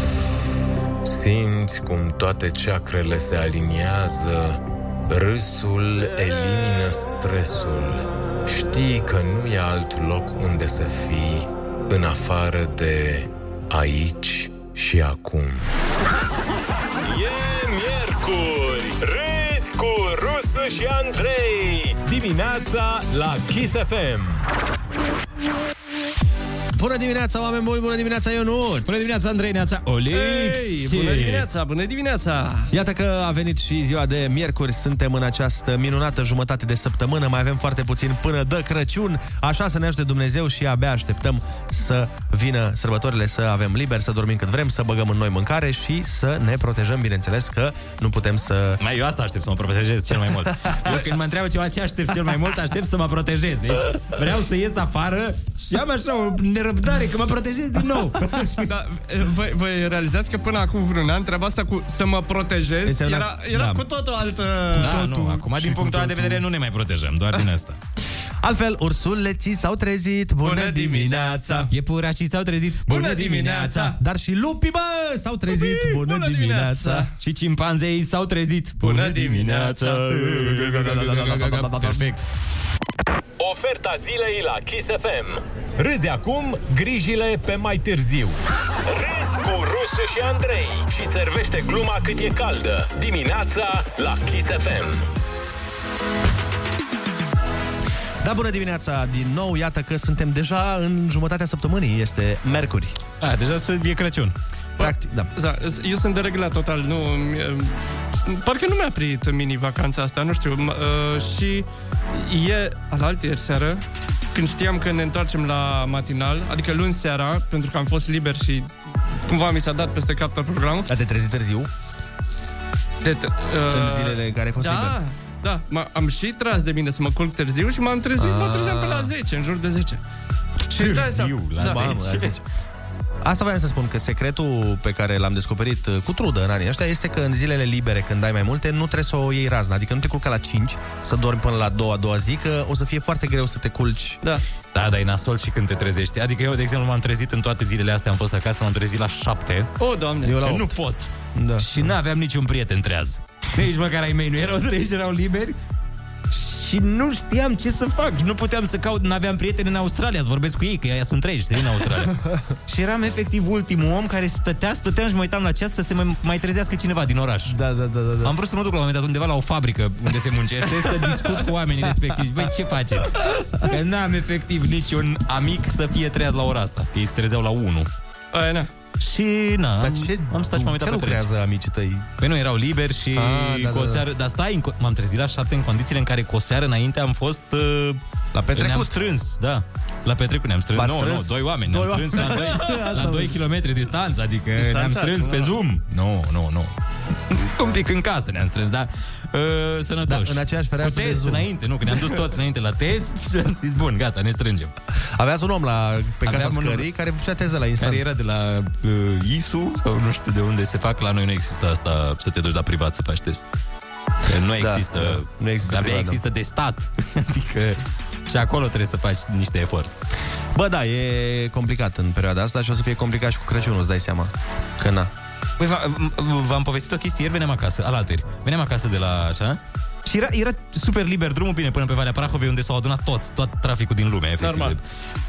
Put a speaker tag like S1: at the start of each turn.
S1: Simți cum toate ceacrele se aliniază, râsul elimină stresul. Știi că nu e alt loc unde să fii în afară de aici și acum.
S2: E miercuri, râzi cu Rusu și Andrei Dimineața la Kiss FM
S3: Bună dimineața, oameni buni! Bună dimineața, Ionut!
S4: Bună dimineața, Andrei Neața Olix!
S3: Ei,
S4: bună dimineața, bună dimineața!
S3: Iată că a venit și ziua de miercuri, suntem în această minunată jumătate de săptămână, mai avem foarte puțin până de Crăciun, așa să ne ajute Dumnezeu și abia așteptăm să vină sărbătorile, să avem liber, să dormim cât vrem, să băgăm în noi mâncare și să ne protejăm, bineînțeles că nu putem să...
S4: Mai eu asta aștept să mă protejez cel mai mult. Eu când mă întreabă ceva ce aștept cel mai mult, aștept să mă protejez. Deci vreau să ies afară și am așa o nerăbdare că mă protejez din nou.
S5: Da, voi, voi realizați că până acum vreun an treaba asta cu să mă protejez
S3: Înseamnă-
S5: era, era
S3: da.
S5: da. cu totul altă...
S4: Da, nu, acum din punctul ăla de vedere nu ne mai protejăm, doar din asta.
S3: Altfel, ursuleții s-au trezit, bună,
S5: Bună dimineața!
S4: Iepurașii s-au trezit.
S5: Bună dimineața!
S3: Dar și lupii, bă, s-au trezit,
S5: Lupii,
S3: bună,
S5: bună
S3: dimineața!
S5: dimineața!
S4: Și cimpanzeii s-au trezit.
S5: Bună dimineața!
S4: Perfect.
S2: Oferta zilei la Kiss FM Râzi acum, grijile pe mai târziu Râzi cu Rusu și Andrei Și servește gluma cât e caldă Dimineața la Kiss FM
S3: Da, bună dimineața din nou, iată că suntem deja în jumătatea săptămânii, este Mercuri.
S4: A, deja sunt- e Crăciun.
S3: Practic, da.
S5: Da, eu sunt dereglat total, nu... mi- Parcă nu mi-a prit mini-vacanța asta, nu știu. m- uh, și e alaltieri seară, când știam că ne întoarcem la matinal, adică luni seara, pentru că am fost liber și cumva mi s-a dat peste cap tot programul.
S3: Dar te trezi târziu,
S5: De t- uh,
S3: în zilele în care ai fost
S5: da,
S3: liber.
S5: da, m- am și tras de mine să mă culc târziu și m-am trezit,
S3: Ah.
S5: mă trezeam pe la 10, în jur de 10. Și îți dai seama- Da.
S4: Târziu, la
S3: Mamă, la 10. Asta voiam să spun, că secretul pe care l-am descoperit uh, cu trudă în anii ăștia este că în zilele libere, când ai mai multe, nu trebuie să o iei razna. Adică nu te culca la 5, să dormi până la 2 a doua zi, că o să fie foarte greu să te culci.
S5: Da.
S4: Da, dar e nasol și când te trezești. Adică eu, de exemplu, m-am trezit în toate zilele astea, am fost acasă, m-am trezit la șapte.
S5: O, doamne.
S3: Eu la
S4: Că nu
S3: 8.
S4: pot.
S3: Da.
S4: Și n-aveam niciun prieten treaz. Nici măcar ai mei nu erau treji, erau liberi. Și nu știam ce să fac. Nu puteam să caut, n-aveam prieteni în Australia, să vorbesc cu ei, că aia sunt treji, din Australia. și eram efectiv ultimul om care stătea, stăteam și mă uitam la ceas să se mai, mai trezească cineva din oraș.
S3: Da, da, da, da, da.
S4: Am vrut să mă duc la un moment dat undeva la o fabrică unde se muncește să discut cu oamenii respectivi. Băi, ce faceți? Că n-am efectiv niciun amic să fie treaz la ora asta. Ei se trezeau la 1.
S5: Aia, na.
S4: Și na,
S3: Dar
S4: am,
S3: ce,
S4: am stat și m-am uitat
S3: ce
S4: pe pereți.
S3: lucrează amicii tăi?
S4: Păi nu, erau liberi și
S3: Ah, da,
S4: cu o
S3: da, da.
S4: seară... Dar stai, în co- m-am trezit la șapte în condițiile în care cu o seară înainte am fost... Uh,
S3: La
S4: ne-am
S3: petrecut?
S4: strâns, da. La petrecuri ne-am strâns.
S3: V-ați
S4: Nu,
S3: strâns?
S4: nu, doi oameni.
S3: Doi
S4: ne-am strâns la doi, la doi kilometri distanță, adică ne-am strâns pe Zoom. Nu, nu, nu. Un pic în casă ne-am strâns, da? Uh, sănătoși.
S3: Da, în aceeași
S4: Cu
S3: fereastră de
S4: test
S3: Zoom.
S4: înainte, nu, că ne-am dus toți înainte la test și am zis, bun, gata, ne strângem.
S3: Aveați un om la, pe
S4: Aveam
S3: casa
S4: un om.
S3: scării care făcea teze la instant.
S4: Care era de la uh, ISU sau nu știu de unde se fac, la noi nu există asta, să te duci la privat să faci test. Că Nu există,
S3: da. Nu există
S4: abia
S3: privat,
S4: există de stat. adică și acolo trebuie să faci niște efort.
S3: Bă, da, e complicat în perioada asta și o să fie complicat și cu Crăciunul, îți dai seama. Că na.
S4: Păi v- v- v-am povestit o chestie, ieri veneam acasă, alateri. Veneam acasă de la așa, și era, era super liber drumul, bine, până pe Valea Prahovei, unde s-au adunat toți, tot traficul din lume, efectiv.
S5: Normal.